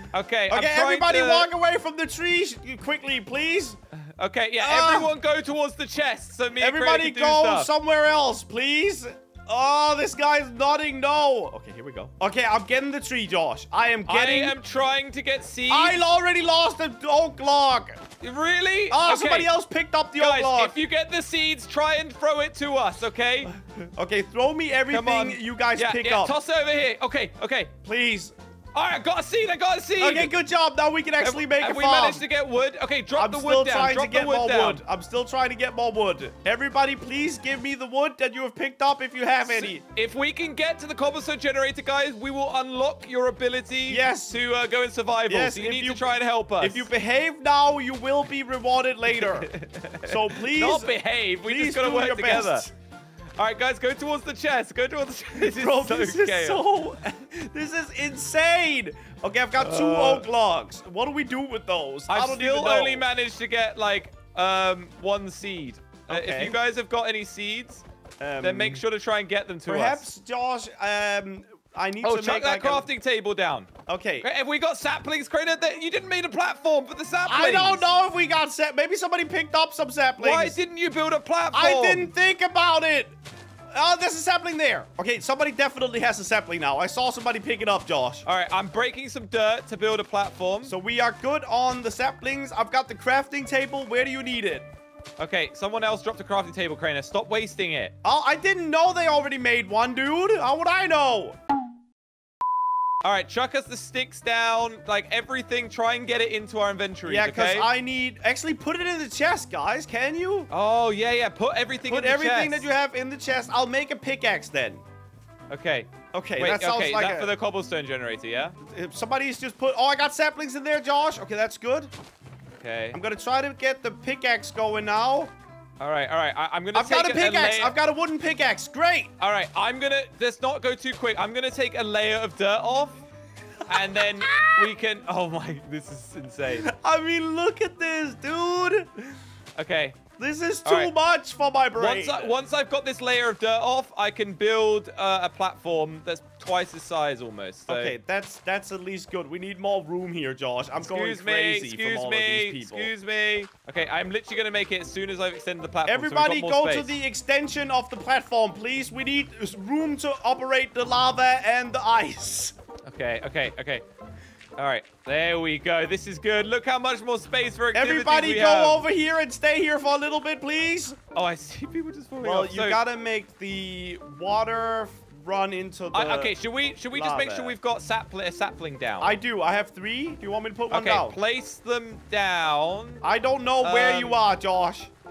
Okay, I'm Okay, everybody to... walk away from the tree sh- quickly, please. Okay, yeah, Ah! everyone go towards the chest so me Everybody go stuff. somewhere else, please. Oh, this guy's nodding no. Okay, here we go. Okay, I'm getting the tree, Josh. I am getting... I am trying to get seeds. I already lost the oak log. Really? Oh, okay. somebody else picked up the Guys, oak log. if you get the seeds, try and throw it to us, okay? Okay, throw me everything you guys yeah, pick yeah, up. Toss it over here. Okay, okay. Please. All right, I got a seed. I got a seed. Okay, good job. Now we can Have, actually make have a we managed to get wood? Okay, drop I'm the still wood down. trying drop to get wood more down. wood. I'm still trying to get more wood. Everybody, please give me the wood that you have picked up if you have any. If we can get to the cobblestone generator, guys, we will unlock your ability Yes. to uh, go in survival. Yes, so you need you- to try and help us. If you behave now, you will be rewarded later. so please, not behave, we just gotta work together. best. All right, guys, go towards the chest. Go towards the chest. This is Bro, so this is chaos. so. This is insane. Okay, I've got two Uh, oak logs. What do we do with those? I I've don't still only managed to get like um one seed. Uh, if you guys have got any seeds, then make Um, sure to try and get them to us. Perhaps, Josh. Um, I need Oh, to make that like a- crafting table down. Okay. Okay, Have we got saplings, Crainer? That you didn't make a platform for the saplings. I don't know if we got set. Maybe somebody picked up some saplings. Why didn't you build a platform? I didn't think about it. Oh, there's a sapling there. Okay, somebody definitely has a sapling now. I saw somebody pick it up, Josh. All right, I'm breaking some dirt to build a platform. So we are good on the saplings. I've got the crafting table. Where do you need it? Okay, someone else dropped a crafting table, Crainer. Stop wasting it. Oh, I didn't know they already made one, dude. How would I know? All right, chuck us the sticks down, like everything. Try and get it into our inventory. Yeah, because okay? I need... Actually, put it in the chest, guys. Can you? Oh yeah, yeah. Put everything Put in the everything chest. that you have in the chest. I'll make a pickaxe then. Okay. Okay, Wait, that sounds okay, like that a- for the cobblestone generator, yeah? If somebody's just put... Oh, I got saplings in there, Josh. Okay, that's good. Okay. I'm gonna try to get the pickaxe going now. All right, all right. I, am gonna I've take got a pickaxe. I've got a wooden pickaxe. Great. All right, I'm gonna. Let's not go too quick. I'm gonna take a layer of dirt off, and then we can. Oh my, this is insane. I mean, look at this, dude. Okay. This is too right. much for my brain. Once I, once I've got this layer of dirt off, I can build uh, a platform that's twice the size almost. So. Okay, that's that's at least good. We need more room here, Josh. I'm going Excuse me, crazy excuse from all me, of these people. excuse me. Okay, I'm literally gonna make it as soon as I've extended the platform. so Everybody more go to the extension of the platform, please. We need room to operate the lava and the ice. Okay, okay, okay. All right, there we go. This is good. Look how much more space for activities Everybody go have. over here and stay here for a little bit, please. Oh, I see people just falling Well, off. you So- gotta make the water run into the... I, okay, should we should we just make sure we've got sapling a sapling down? I do. I have three. Do you want me to put one okay, down? place them down. I don't know where you Um, are, Josh.